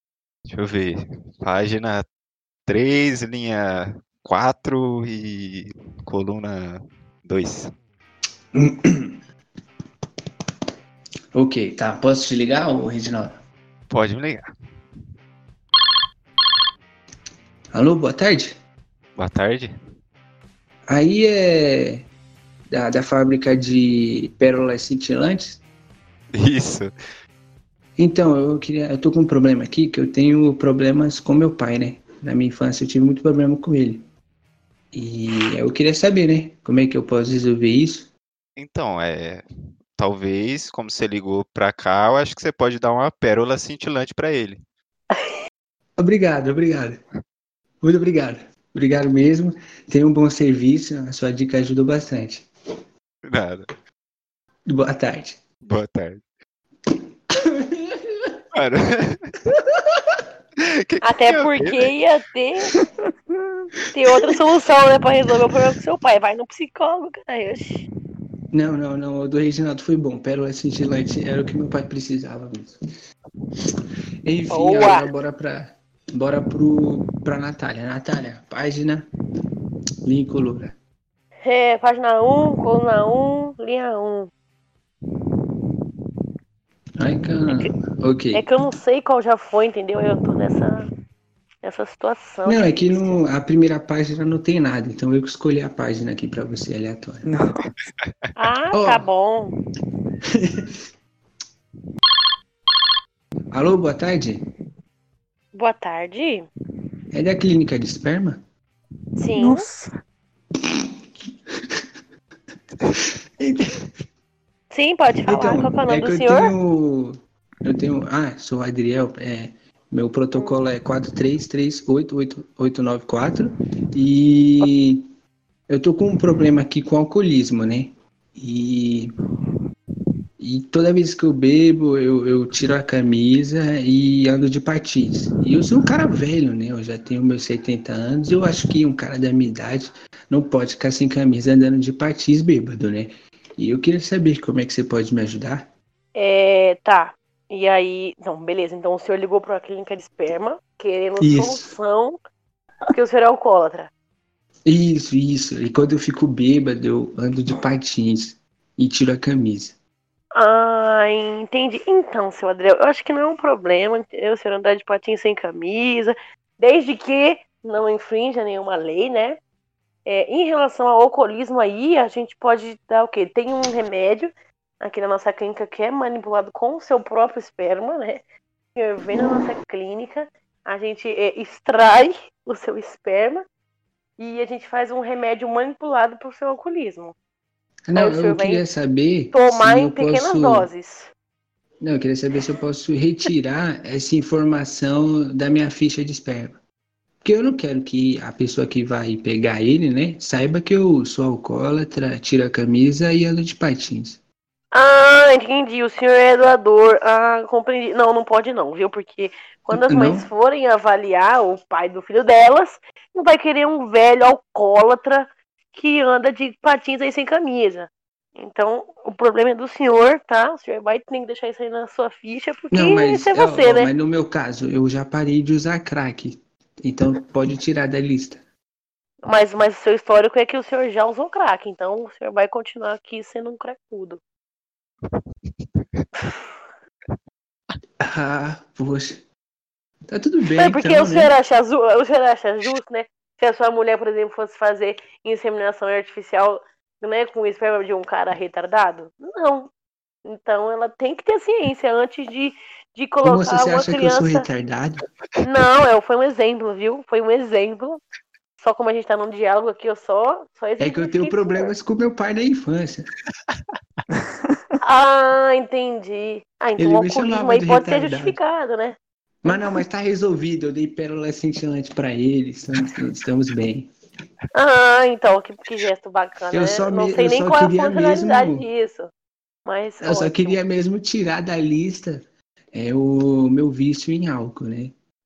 Deixa eu ver. Página 3, linha 4 e coluna 2. Ok, tá. Posso te ligar, ô Reginaldo? Pode me ligar. Alô, boa tarde. Boa tarde. Aí é da, da fábrica de pérolas cintilantes. Isso. Então, eu queria. Eu tô com um problema aqui que eu tenho problemas com meu pai, né? Na minha infância eu tive muito problema com ele. E eu queria saber, né? Como é que eu posso resolver isso? Então, é. Talvez, como você ligou pra cá, eu acho que você pode dar uma pérola cintilante pra ele. Obrigado, obrigado. Muito obrigado. Obrigado mesmo. Tenha um bom serviço. A sua dica ajudou bastante. Nada. Boa tarde. Boa tarde. Mano. Que que Até ver, porque velho? ia ter, ter outra solução, né, pra resolver o problema com seu pai. Vai no psicólogo, cara. Não, não, não. O do Reginaldo foi bom. Pérola cintilante era o que meu pai precisava mesmo. Enfim, Boa. agora bora pra. Bora pro, pra Natália. Natália, página, linha e coluna. É, página 1, coluna 1, linha 1. Ai, caramba. Ok. É que eu não sei qual já foi, entendeu? Eu tô nessa, nessa situação. Não, é que no, a primeira página não tem nada, então eu que escolhi a página aqui pra você, aleatória. Não. Ah, Ó. tá bom. Alô, boa tarde? Boa tarde. É da clínica de esperma? Sim. Nossa. Sim, pode falar. Qual que é o nome é do eu senhor? tenho. Eu tenho. Ah, sou o Adriel. É, meu protocolo é 4338894 e eu tô com um problema aqui com alcoolismo, né? E. E toda vez que eu bebo, eu, eu tiro a camisa e ando de patins. E eu sou um cara velho, né? Eu já tenho meus 70 anos. Eu acho que um cara da minha idade não pode ficar sem camisa andando de patins bêbado, né? E eu queria saber como é que você pode me ajudar. É, tá. E aí, não, beleza. Então o senhor ligou pra clínica de esperma, querendo Isso. solução, porque o senhor é alcoólatra. Isso, isso. E quando eu fico bêbado, eu ando de patins e tiro a camisa. Ah, entendi. Então, seu Adriel, eu acho que não é um problema o senhor andar de patins sem camisa, desde que não infrinja nenhuma lei, né? É, em relação ao alcoolismo aí, a gente pode dar o quê? Tem um remédio aqui na nossa clínica que é manipulado com o seu próprio esperma, né? O vem na nossa clínica, a gente é, extrai o seu esperma e a gente faz um remédio manipulado pro seu alcoolismo. Não, eu queria saber Tomar se em eu pequenas posso... doses. Não, eu queria saber se eu posso retirar essa informação da minha ficha de esperma. Porque eu não quero que a pessoa que vai pegar ele, né, saiba que eu sou alcoólatra, tiro a camisa e ando de patins. Ah, entendi. O senhor é doador. Ah, compreendi. Não, não pode não, viu? Porque quando as mães Não? forem avaliar o pai do filho delas, não vai querer um velho alcoólatra que anda de patins aí sem camisa. Então, o problema é do senhor, tá? O senhor vai ter que deixar isso aí na sua ficha, porque Não, mas, esse é você, né? mas no meu caso, eu já parei de usar crack. Então pode tirar da lista. Mas, mas o seu histórico é que o senhor já usou crack, então o senhor vai continuar aqui sendo um cracudo. Ah, poxa. Tá tudo bem, É porque então, o né? senhor acha, zu- o senhor acha justo, né? Se a sua mulher, por exemplo, fosse fazer inseminação artificial, né, com o esperma de um cara retardado? Não. Então ela tem que ter ciência antes de, de Como colocar você uma acha que eu sou criança. retardado? Não, é, foi um exemplo, viu? Foi um exemplo. Só como a gente tá num diálogo aqui, eu só, só É que eu tenho problemas com meu pai na infância. Ah, entendi. Ah, então Ele o chamava aí de pode ser retardado. justificado, né? Mas não, mas tá resolvido. Eu dei pérola cintilante pra ele. Estamos, estamos bem. Ah, então, que, que gesto bacana. Eu né? só Não me- sei eu nem só qual é a funcionalidade mesmo- disso. Mas Eu só ótimo. queria mesmo tirar da lista é o meu vício em álcool, né?